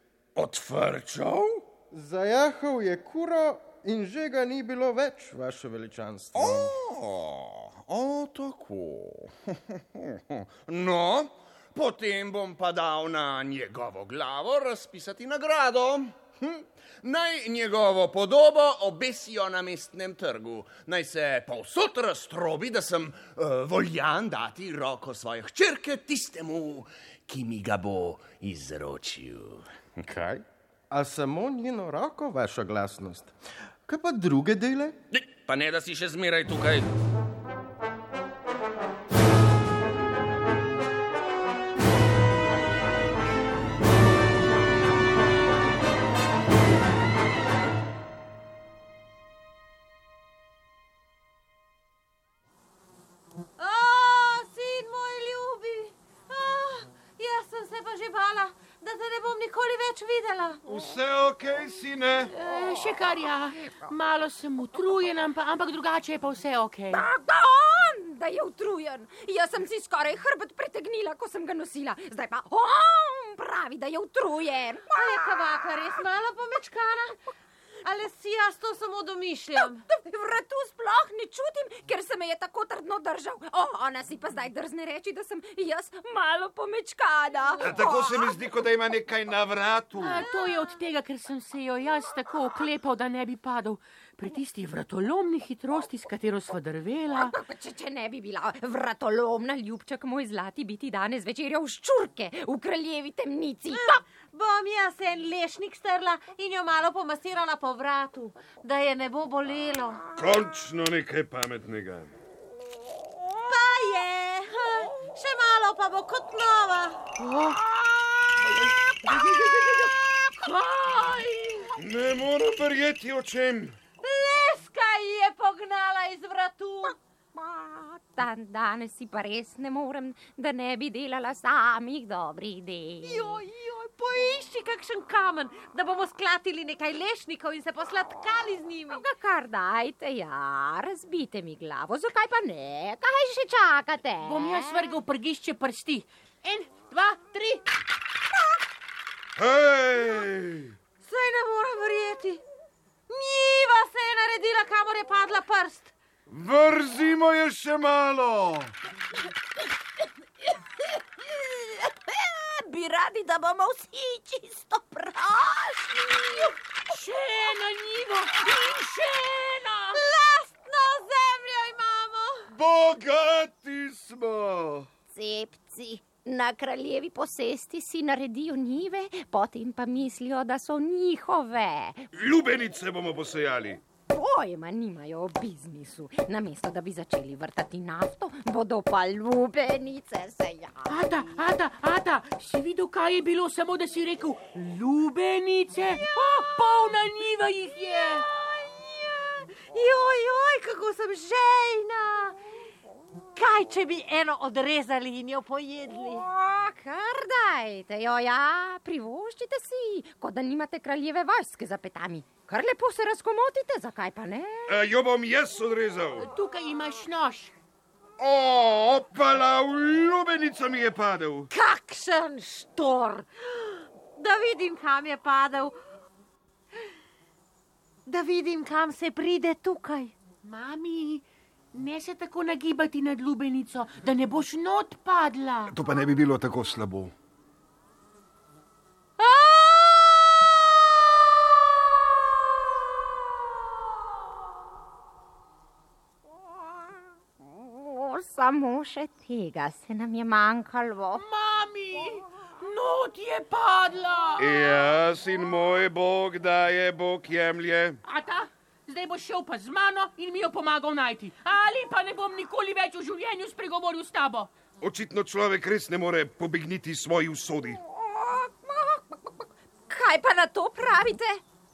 Odvrčal? Zajahal je kuro in že ga ni bilo več, vaše veličanstvo. O, o, tako. No, potem bom pa dal na njegovo glavo razpisati nagrado. Hm? Naj njegovo podobo obesijo na mestnem trgu, naj se povsod raztrobi, da sem uh, voljan dati roko svoje hčerke tistemu, ki mi ga bo izročil. Kaj? A samo njeno roko, vaša glasnost. Kaj pa druge dele? Ne, Pa ne, da si še zmeraj tukaj. Malo sem utrujen, ampak, ampak drugače je pa vse ok. Da on, da je utrujen. Jaz sem si skoraj hrbet pretegnila, ko sem ga nosila. Zdaj pa on pravi, da je utrujen. A je kavaka res malo pomečkana? Ali si jaz to samo domišljam? Vratu sploh ne čutim, ker se me je tako trdno držal. O, ona si pa zdaj drzne reči, da sem jaz malo pomečkana. A tako se mi zdi, kot da ima nekaj na vratu. A, to je od tega, ker sem se jo jaz tako oklepal, da ne bi padel. Pri tisti vratolomni hitrosti, s katero sva drvela. Če, če ne bi bila vratolomna, ljubček moj zlati, biti danes večerjal ščurke v kraljevi temnici. Pa, Bom jaz en lešnik strla in jo malo pomasirala po vratu, da je ne bo bolelo. Končno nekaj pametnega. Pa je, ha, še malo pa bo kot nova. Kaj? Ne morem verjeti očem. Je pognala iz vratu. Dan danes si pa res ne morem, da ne bi delala samih dobrih del. Joj, joj, poišči kakšen kamen, da bomo sklatili nekaj lešnikov in se posladkali z njimi. Ga kar dajte, ja, razbite mi glavo, zakaj pa ne? Kaj še čakate? Bom jaz vrgel prgišče prsti. En, dva, tri. Hej! Saj ne morem verjeti. Njiva se je naredila, kamor je padla prst. Vrzimo je še malo. Bi radi, da bomo vsi čisto prašni. Še ena njiva in še ena. Lastno zemljo imamo. Bogati smo. Cepci. Na kraljevi posesti si naredijo njive, potem pa mislijo, da so njihove. Ljubenice bomo posejali. Pojma nimajo o biznisu. Namesto da bi začeli vrtati nafto, bodo pa lubenice sejali. Ata, ata, ata, si videl, kaj je bilo, samo da si rekel lubenice? O, polna njiva jih je. Joj, joj, kako sem žejna. Kaj, če bi eno odrezali in jo pojedli? O, kar dajte, jo ja, privoščite si, kot da nimate kraljeve vojske za petami. Kar lepo se razkomotite, zakaj pa ne? E, jo bom jaz odrezal. Tukaj imaš nož. O, opala, v ljubenico mi je padel. Kakšen štor! Da vidim, kam je padel. Da vidim, kam se pride tukaj. Mami, ne se tako nagibati nad lubenico, da ne boš not padla. To pa ne bi bilo tako slabo. O, samo še tega se nam je manjkalo. Mami, not je padla. Ja, sin moj, Bog daje, Bog jemlje. Ata, zdaj boš šel pa z mano in mi jo pomagal najti. Ali pa ne bom nikoli več v življenju spregovoril s tabo. Očitno človek res ne more pobegniti svoji usodi. Kaj pa na to pravite?